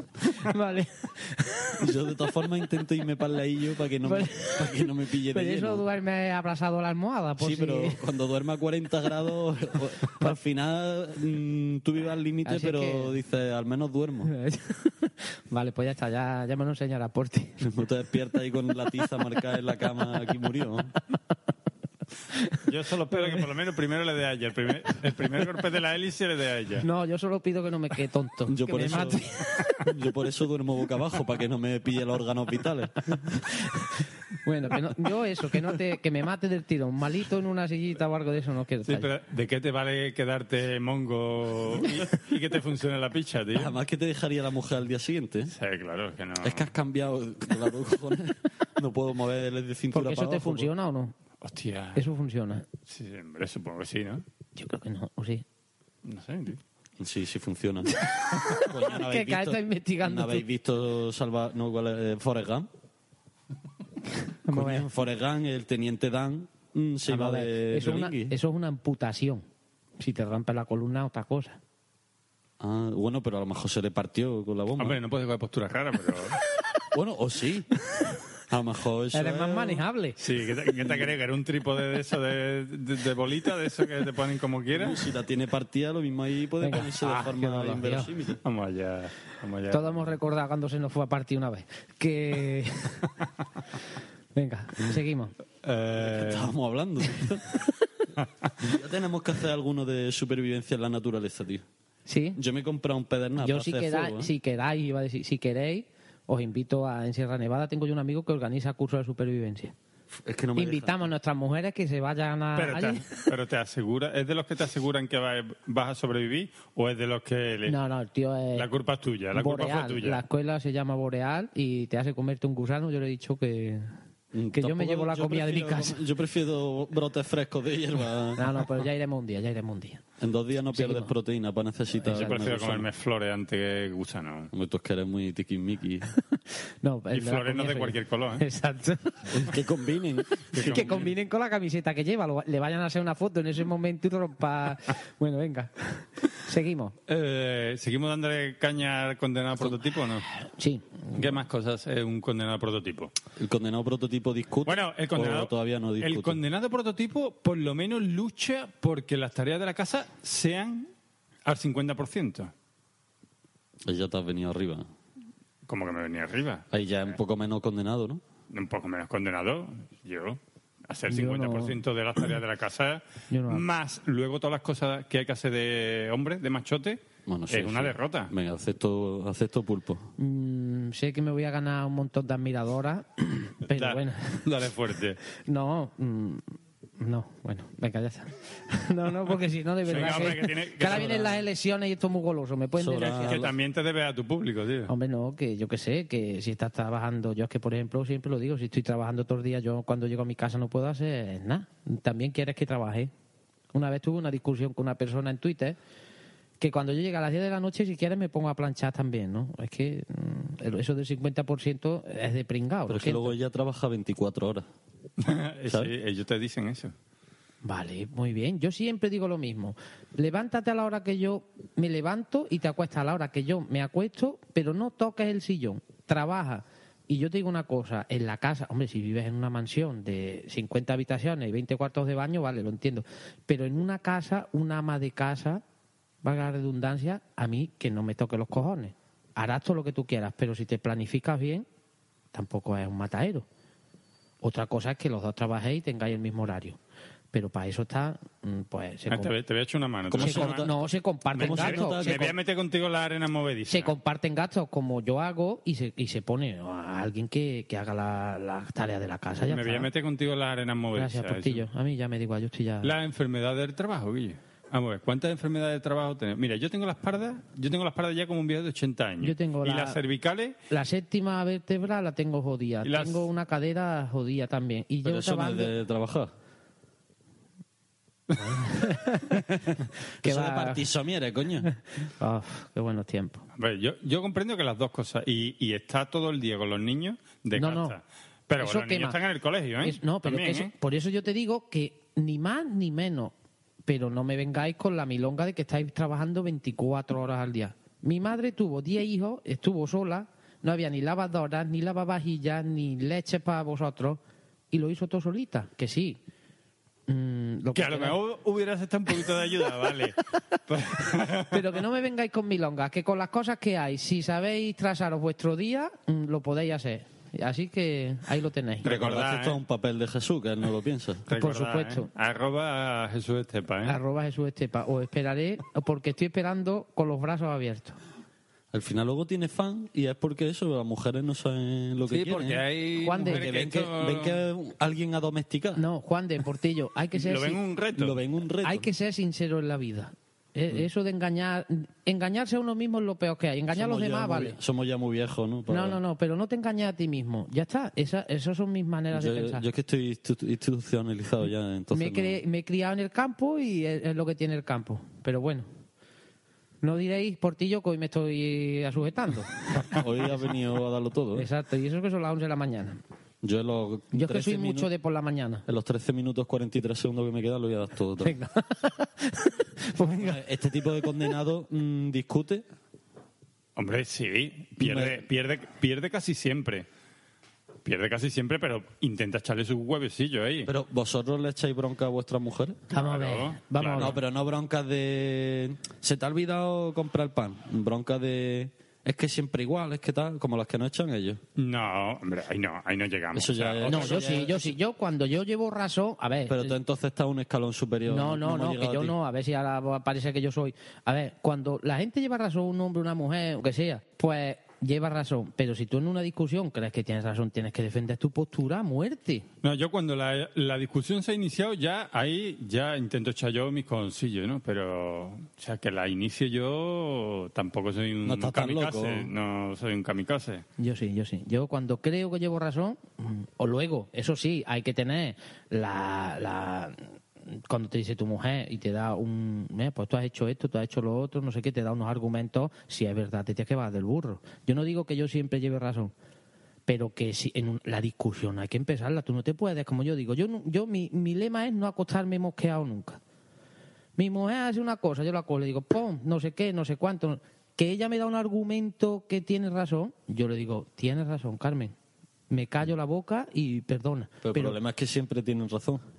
Vale. Yo de todas formas intento irme para el laillo para que no me, Pero- para que no me pille de Pero eso lleno. duerme abrazado a la almohada. Por Sí, si- pero cuando duerma a 40 grados, o- al final mm, tú vives al límite, Así es pero que- dices, al menos duermo. vale, pues ya está, ya, ya me lo enseñará por ti. No te despiertas ahí con la tiza marcada en la cama, aquí murió. Yo solo espero que por lo menos primero le dé a ella. El primer, el primer golpe de la hélice le dé a ella. No, yo solo pido que no me quede tonto. Yo que por, me eso, mate. yo por eso duermo boca abajo, para que no me pille los órganos vitales. Bueno, que no- yo eso, que no te, que me mate del tirón. Malito en una sillita o algo de eso no quiero. Sí, estar yo. pero ¿de qué te vale quedarte mongo y, y que te funcione la picha, tío? Además, que te dejaría la mujer al día siguiente? ¿eh? Sí, claro, es que no. Ah, Es que has cambiado, claro, cojones. No puedo mover el de cintura Porque eso para te abajo, pues. funciona o no. Hostia. Eso funciona. Sí, hombre, supongo que sí, ¿no? Yo creo que no, o sí. No sé, tío. pues. Sí, sí funciona. Coño, ¿no habéis Que cada vez visto- está investigando ¿No tú. habéis visto Salva... No, ¿cuál es? Eh, Forrest Gump? Vamos a ver. Coño, Forrest Gump, el teniente Dan, mm, Vamos se iba a ver, de... eso, de es una, Bingui. eso es una amputación. Si te rompes la columna, otra cosa. Ah, bueno, pero a lo mejor se le partió con la bomba. Hombre, no puedes coger posturas raras, pero. Bueno, o sí. A lo mejor eso Eres es- más manejable. Sí, ¿qué te, qué te crees? ¿Que era un trípode de eso, de, de, de bolita, de eso que te ponen como quieras? Si la tiene partida, lo mismo ahí puede Venga. ponerse de Ah, qué forma dolor, inverosímil. Vamos allá, vamos allá. Todos hemos recordado cuando se nos fue a partir una vez. Que. Venga, seguimos. Eh, Estábamos hablando. tío. ya tenemos que hacer alguno de supervivencia en la naturaleza, tío. ¿Sí? Yo me he comprado un pedernal Yo para si, hacer queda- fuego, ¿eh? si queráis, iba a decir, si queréis, os invito a en Sierra Nevada. Tengo yo un amigo que organiza cursos de supervivencia. Es que no me Invitamos a nuestras mujeres que se vayan a pero, allí. te, pero te asegura, ¿es de los que te aseguran que va- vas a sobrevivir o es de los que le- No, no, el tío es la culpa es tuya? La Boreal. culpa fue La tuya. escuela se llama Boreal y te hace comerte un gusano. Yo le he dicho que, Mm, que yo me tampoco- llevo la yo comida de mi prefiero- casa. Yo prefiero brotes frescos de hierba. No, no, pero ya iremos un día, ya iremos un día. En dos días no pierdes Seguimos. proteína para necesitar. Yo prefiero comerme flores antes que gusano. Hombre, tú es que eres muy tiquismiqui. No, el Y de la flores no de comida soy yo. cualquier color, ¿eh? Exacto. que combinen. que combinen con la camiseta que lleva. lo- Le vayan a hacer una foto en ese momento y rompa. Bueno, venga. Seguimos. Eh, ¿Seguimos dándole caña al condenado prototipo o no? Sí. ¿Qué más cosas es un condenado prototipo? El condenado prototipo discute. Bueno, el condenado, o todavía no discute. el condenado prototipo por lo menos lucha porque las tareas de la casa sean al 50%. Ahí ya te has venido arriba. Como que me venía arriba. Ahí ya es un poco menos condenado, ¿no? Un poco menos condenado, yo. Hacer Yo no. 50% de las tareas de la casa, Yo no. más luego todas las cosas que hay que hacer de hombre, de machote, Bueno, sí, es una sí. derrota. Venga, acepto, acepto pulpo. Mm, sé que me voy a ganar un montón de admiradoras, pero Da- bueno. Dale fuerte. No, mm, no, bueno, venga, ya está. No, no, porque si no, de Venga, verdad. hombre, que, que tiene- que que ahora sobra. vienen las elecciones y esto es muy goloso. Me pueden Sobra. denunciar. Que también te debes a tu público, tío. Hombre, no, que yo que sé, que si estás trabajando, yo es que por ejemplo siempre lo digo, si estoy trabajando todos los días, yo cuando llego a mi casa no puedo hacer nada. También quieres que trabaje. Una vez tuve una discusión con una persona en Twitter que cuando yo llegue a las 10 de la noche, si quieres, me pongo a planchar también, ¿no? Es que mm, el- eso del 50% es de pringado. Pero lo es que siento. luego ella trabaja 24 horas. Eh, Sí, ellos te dicen eso. Vale, muy bien. Yo siempre digo lo mismo. Levántate a la hora que yo me levanto y te acuestas a la hora que yo me acuesto, pero no toques el sillón. Trabaja. Y yo te digo una cosa, en la casa, hombre, si vives en una mansión de 50 habitaciones y 20 cuartos de baño, vale, lo entiendo. Pero en una casa, una ama de casa, valga la redundancia, a mí que no me toque los cojones. Harás todo lo que tú quieras, pero si te planificas bien, tampoco es un mataero. Otra cosa es que los dos trabajéis y tengáis el mismo horario. Pero para eso está, mm, pues, se, Ah, com- te, voy- te voy a echar una mano. te ¿Cómo voy a se se echar com- una nota? no se comparten ¿Cómo se nota gastos. mano. Se, que- Me voy a com- meter contigo en la arena movediza. se comparten gastos como yo hago y se, y se pone a alguien que, que haga la- las tareas de la casa. ya Me voy está. a meter contigo en las arenas movedizas. Gracias, Portillo. A mí ya me digo, yo estoy ya... La enfermedad del trabajo, Guille. Vamos a ver, ¿cuántas enfermedades del trabajo tenemos? Mira, yo tengo la espalda, yo tengo la espalda ya como un viejo de 80 años. Yo tengo y la- las cervicales, La séptima vértebra la tengo jodida. Y las- Tengo una cadera jodida también. Y llevo Pero eso no es trabajando- de trabajar. Que Que eso va- de partir somiere, coño. Uf, qué buenos tiempos. A ver, yo, yo comprendo que las dos cosas. Y, y está todo el día con los niños de No, casa. no. Pero Eso los quema. niños están en el colegio, ¿eh? Es- no, pero También, eso- ¿eh? por eso yo te digo que ni más ni menos. Pero no me vengáis con la milonga de que estáis trabajando 24 horas al día. Mi madre tuvo 10 hijos, estuvo sola, no había ni lavadoras, ni lavavajillas, ni leche para vosotros, y lo hizo todo solita, que sí. Mm, lo Que a lo queráis. mejor hubieras estado un poquito de ayuda, vale. Pero que no me vengáis con milongas, que con las cosas que hay, si sabéis trazaros vuestro día, mm, lo podéis hacer. Así que ahí lo tenéis. Recordad, Recordad que esto ¿eh? es un papel de Jesús, que él no lo piensa. Recordad, supuesto. ¿eh? Arroba Jesús Estepa, ¿eh? Arroba Jesús Estepa. Os esperaré porque estoy esperando con los brazos abiertos. Al final luego tiene fan y es porque eso, las mujeres no saben lo que sí, quieren. porque ¿eh? hay Juan de- mujeres Que que ven que, esto- ven que alguien ha domesticado. No, Juan de Portillo, hay que ser, lo ven sin- un reto. Lo ven un reto. Mm. hay que ser sincero en la vida. Eh, Eso de engañar, engañarse a uno mismo es lo peor que hay. Engañar Somos a los ya demás, muy- vale. Somos ya muy viejos, ¿no? Para- No, no, no, pero no te engañes a ti mismo. Ya está, Esa- esas son mis maneras Yo, de pensar. yo es que estoy institu- institucionalizado ya, entonces. me, he cre- me he criado en el campo y es, es lo que tiene el campo. Pero bueno, no diréis Portillo que hoy me estoy asujetando. no. Hoy ha venido a darlo todo. ¿eh? Exacto, y eso es que son las 11 de la mañana. Yo en los Yo es que 13 soy minu- mucho de por la mañana. En los 13 minutos 43 segundos que me quedan lo voy a dar todo. otra vez. Venga. Pues venga. Este tipo de condenado mm, discute. Hombre, sí, pierde, pierde, pierde casi siempre. Pierde casi siempre, pero intenta echarle sus huevecillos ahí. Pero vosotros le echáis bronca a vuestras mujeres. Vamos a ver, Claro, vamos claro. a No, ver. pero no broncas de. Se te ha olvidado comprar pan. Broncas de. Es que siempre igual, es que tal, como las que no echan ellos. No, hombre, ahí no, ahí no llegamos. Eso ya O sea, es- No, otra- yo sí, yo sí. Yo cuando yo llevo razón, a ver. Pero tú entonces estás un escalón superior. Eh, no, no, hemos no, que llegado a yo ti. no, a ver si ahora parece que yo soy. A ver, cuando la gente lleva razón, un hombre, una mujer, o que sea, pues lleva razón. Pero si tú en una discusión crees que tienes razón, tienes que defender tu postura a muerte. No, yo cuando la, la discusión se ha iniciado ya, ahí ya intento echar yo mis cosillos, ¿no? Pero, o sea, que la inicie yo tampoco soy un No estás tan kamikaze. loco. No soy un kamikaze. Yo sí, yo sí. Yo cuando creo que llevo razón, mm, o luego, eso sí, hay que tener la... la- cuando te dice tu mujer y te da un... "Eh, pues tú has hecho esto, tú has hecho lo otro, no sé qué, te da unos argumentos, si es verdad, te tienes que bajar del burro. Yo no digo que yo siempre lleve razón, pero que si en un- la discusión hay que empezarla, tú no te puedes, como yo digo. Yo, no- yo mi, mi lema es no acostarme mosqueado nunca. Mi mujer hace una cosa, yo la cojo, le digo, pum, no sé qué, no sé cuánto. Que ella me da un argumento que tiene razón, yo le digo, tienes razón, Carmen. Me callo la boca y perdona. Pero Pero, el problema es que siempre tienen razón.